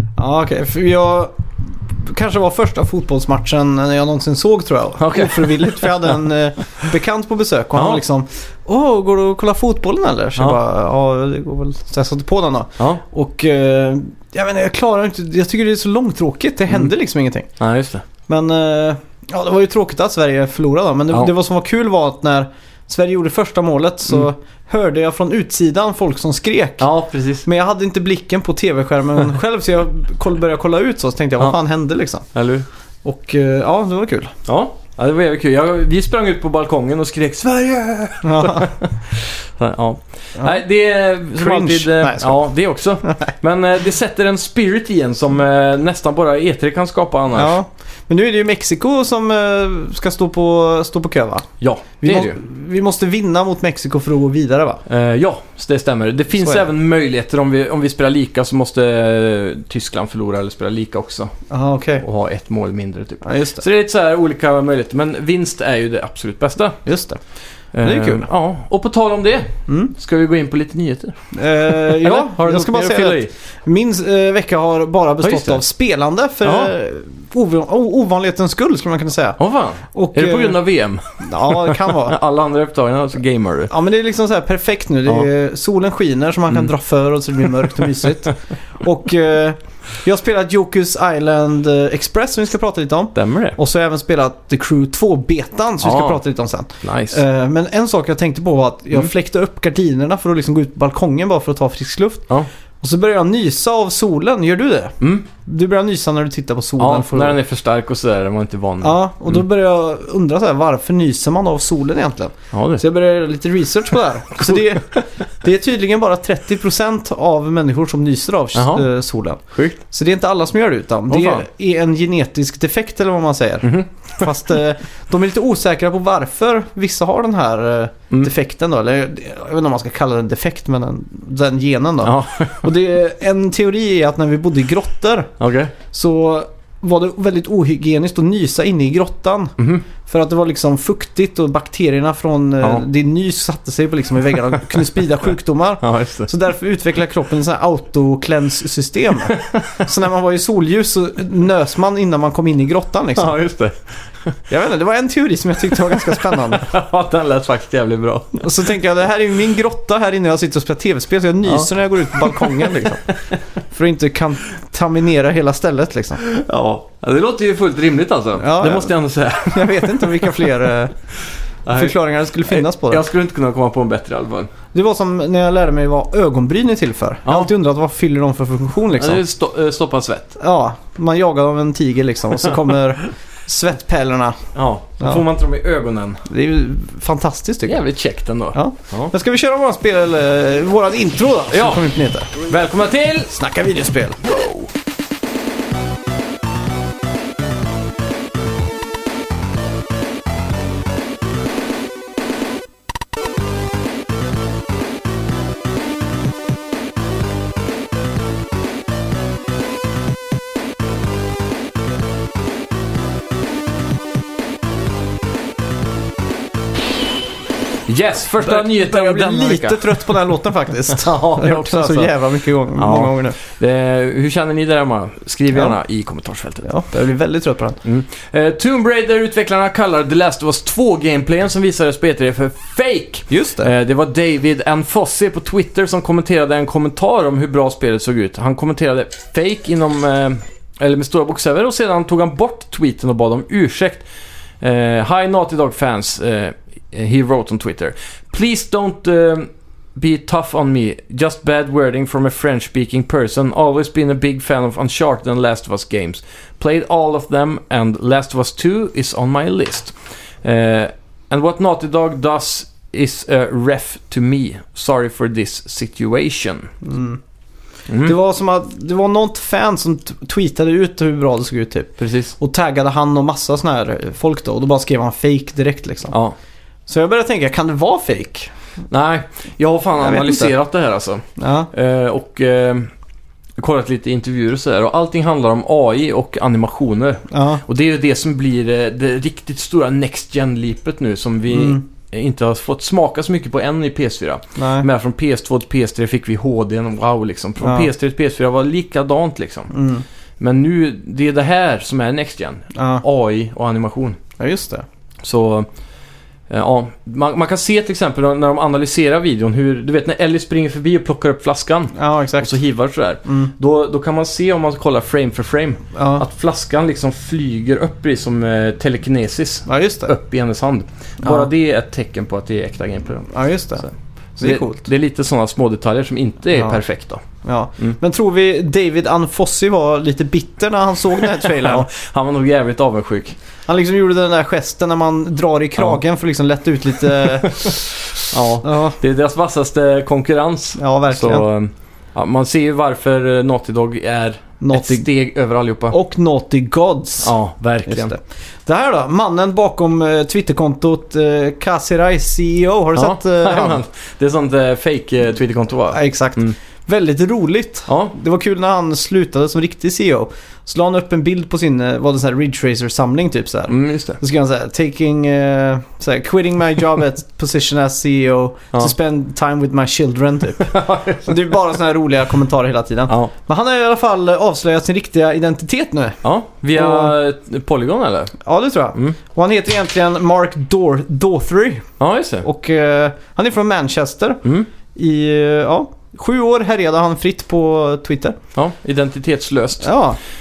Ja, okej. För jag... Kanske var första fotbollsmatchen jag någonsin såg tror jag. Okej. Ofrivilligt. För jag hade en eh, bekant på besök och han Ja. var liksom Åh, går du och kollar fotbollen eller? Så jag Ja. bara, ja det går väl. Så jag satte på den då. ja. Och eh, jag menar, jag klarar inte, jag tycker det är så långtråkigt. Det Mm. hände liksom ingenting. ja just det. Men eh, ja, det var ju tråkigt att Sverige förlorade då. Men det, Ja. det var som var kul var att när Sverige gjorde första målet så Mm. hörde jag från utsidan folk som skrek. Ja, precis. Men jag hade inte blicken på tv-skärmen själv så jag koll- började kolla ut så, så tänkte jag vad Ja. fan hände liksom. Eller hur? Och eh, ja, det var kul. Ja. Ja, det var jävligt kul. Jag, vi sprang ut på balkongen och skrek Sverige! Ja, Ja. ja. Ja. Nej, det är som Cringe. alltid... eh, Nej, jag skojar. ja, det också. Men eh, det sätter en spirit i en som eh, nästan bara E3 kan skapa annars. ja. Men nu är det ju Mexiko som eh, ska stå på, stå på kö va? Ja, Vi, det är må- det ju. vi måste vinna mot Mexiko för att gå vidare va? Eh, ja, så det stämmer. Det finns är det. även möjligheter om vi, om vi spelar lika så måste eh, Tyskland förlora eller spela lika också Ja, okej. och ha ett mål mindre typ. Ja, just Så det är lite så här olika möjligheter, men vinst är ju det absolut bästa. det. Just det. är ju Eh, kul. Ja, och på tal om det Mm. ska vi gå in på lite nyheter. Eh, Eller? ja, du jag något ska bara mer att säga fylla att i? min eh, vecka har bara bestått det. av spelande för Ja. eh, ov- ovanlighetens skull skulle man kunna säga. Åh fan, Och, är det på eh, grund av VM? Ja, det kan vara. Alla andra är upptagna alltså så gamar du. Ja men det är liksom så här perfekt nu. Det är, Solen skiner så man kan Mm. dra för och så det blir mörkt och mysigt. och eh, jag har spelat Jokus Island eh, Express som vi ska prata lite om. Stämmer det? Och så har jag även spelat The Crew 2-betan som vi ska Ja. prata lite om sen. Nice. Eh, men en sak jag tänkte på var att jag Mm. fläkte upp gardinerna för att liksom gå ut på balkongen bara för att ta frisk luft. Ja. Och så började jag nysa av solen. Gör du det? Mm. Du börjar nysa när du tittar på solen. Ja, för... när den är Mm. för stark och sådär, den var inte van vid. ja och då började jag undra så här, varför nyser man av solen egentligen? Ja, Så du. jag började göra lite research på det här. Så det, det är tydligen bara 30% av människor som nyser av Jaha. eh, solen. Sjukt. Så det är inte alla som gör det utan Åh, det fan. är en genetisk defekt eller vad man säger. Mhm. Fast eh, de är lite osäkra på varför vissa har den här eh, Mm. defekten då. Eller jag vet inte om man ska kalla den defekt men den, den genen då. Ja, Och det är, en teori är att när vi bodde i grottor okej. så var det väldigt ohygieniskt att nysa inne i grottan. Mhm. För att det var liksom fuktigt och bakterierna från eh, Ja. din nys satte sig på liksom i väggarna och kunde sprida sjukdomar. Ja, just det. Så därför utvecklar kroppen sådana här autokläns-system. så när man var i solljus så nös man innan man kom in i grottan liksom. Ja, just det. Jag vet inte, det var en teori som jag tyckte var ganska spännande. Ja, den lät faktiskt jävligt bra. Och så tänker jag, det här är ju min grotta här inne jag sitter och spelar tv-spel så jag nyser när jag går ut på balkongen liksom. För att inte kontaminera hela stället liksom. Ja, det låter ju fullt rimligt alltså. Ja, det ja. måste jag ändå säga. Jag vet inte vilka fler eh, förklaringar det skulle finnas på det. Jag skulle inte kunna komma på en bättre i alla fall. Det var som när jag lärde mig vad ögonbryn är till för. Jag har Ja. alltid undrat vad fyller de för funktion Ja, det är liksom. sto- eh, stoppa svett. Ja, man jagar av en tiger liksom och så kommer svettpärlorna. Ja, då Ja. får man inte dem i ögonen. Det är ju fantastiskt tycker jag. Jävligt käckt ändå. Ja. Ja. Men ska vi köra våran spel, eller våran intro då? Som Ja. kommer ut heter. Välkomna till... Snacka videospel. Yes, första Bör- nyheten Jag om blir denna lite vecka. trött på den här låten faktiskt. Ja, alltså. Jag har hört den så jävla mycket gång, Ja. många gånger nu. Eh, hur känner ni där hemma? Skriv Ja. gärna i kommentarsfältet. Ja, jag blir väldigt trött på den. Eh, Tomb Raider-utvecklarna kallar The Last of Us 2-gameplayen som visades på E3 för fake. Just det. Eh, Det var David Anfossi på Twitter som kommenterade en kommentar om hur bra spelet såg ut. Han kommenterade fake inom, eh, eller med stora bokstäver och sedan tog han bort tweeten och bad om ursäkt. Eh, Hi Naughty Dog fans, eh, he wrote on Twitter. Please don't eh, be tough on me. Just bad wording from a French speaking person. Always been a big fan of Uncharted and Last of Us games. Played all of them and Last of Us 2 is on my list. Eh, and what Naughty Dog does is a ref to me. Sorry for this situation. Mm. Mm. Det var som att det var något fan som t- tweetade ut hur bra det såg ut typ. Precis. Och taggade han och massa sådana här eh, folk då. Och då bara skrev han fake direkt liksom. Ja. Så jag började tänka, kan det vara fake? Nej, jag har fan Jag vet analyserat det här alltså. Ja. Eh, och eh, kollat lite intervjuer och sådär. Och allting handlar om AI och animationer. ja. Och det är ju det som blir eh, det riktigt stora Next Gen-lipet nu som vi Mm. inte har fått smaka så mycket på än i PS4. Nej. Men från PS2 till PS3 fick vi HD, wow liksom. Från Ja. PS3 till PS4 var likadant liksom. Mm. Men nu, det är det här som är Next Gen. Ja. AI och animation. ja, just det. Så, eh, ja. Man, man kan se till exempel när de analyserar videon hur, du vet när Ellie springer förbi och plockar upp flaskan Ja, och exakt. så hivar sådär. Mm. Då, då kan man se om man kollar frame för frame Ja. att flaskan liksom flyger upp i som eh, telekinesis. ja, just det. Upp i hennes hand. Ja. Bara det är ett tecken på att det är äkta gameplay. Ja, just det. Så. Det är coolt. Det, är lite sådana små detaljer som inte är Ja. perfekta. Ja. Mm. Men tror vi David Anfossi var lite bitter när han såg den här trailern? Ja, han var nog jävligt avundsjuk. Han liksom gjorde den där gesten när man drar i kragen för att liksom lätta ut lite... Ja. ja, Det är deras vassaste konkurrens. ja, verkligen. Så, eh, ja, man ser ju varför eh, Naughty Dog är ett Naughty... steg över allihopa. Och Naughty Gods. Ja, verkligen. Just det. det här då, mannen bakom eh, Twitterkontot eh, Kasirai CEO. Har du ja, sett eh, jajamän. han? Det är sånt eh, fake eh, Twitterkonto va? Ja, exakt. Mm. Väldigt roligt. Ja, Det var kul när han slutade som riktig CEO. Så la han upp en bild på sin, eh, vad det så här Ridge Racer-samling typ så här. mm, just det. Då skrev han såhär, taking, eh, så här, quitting my job at position as CEO Ja. to spend time with my children typ. Så det är bara sådana här roliga kommentarer hela tiden. Ja, Men han har i alla fall eh, avslöjat sin riktiga identitet nu. ja via Och- eh, Polygon eller? Ja, det tror jag. Mm. Och han heter egentligen Mark Dor- Dothry. Ja, just det. Och eh, han är från Manchester. Mm. I, eh, ja, sju år härjade han fritt på Twitter. Ja, identitetslöst. Ja,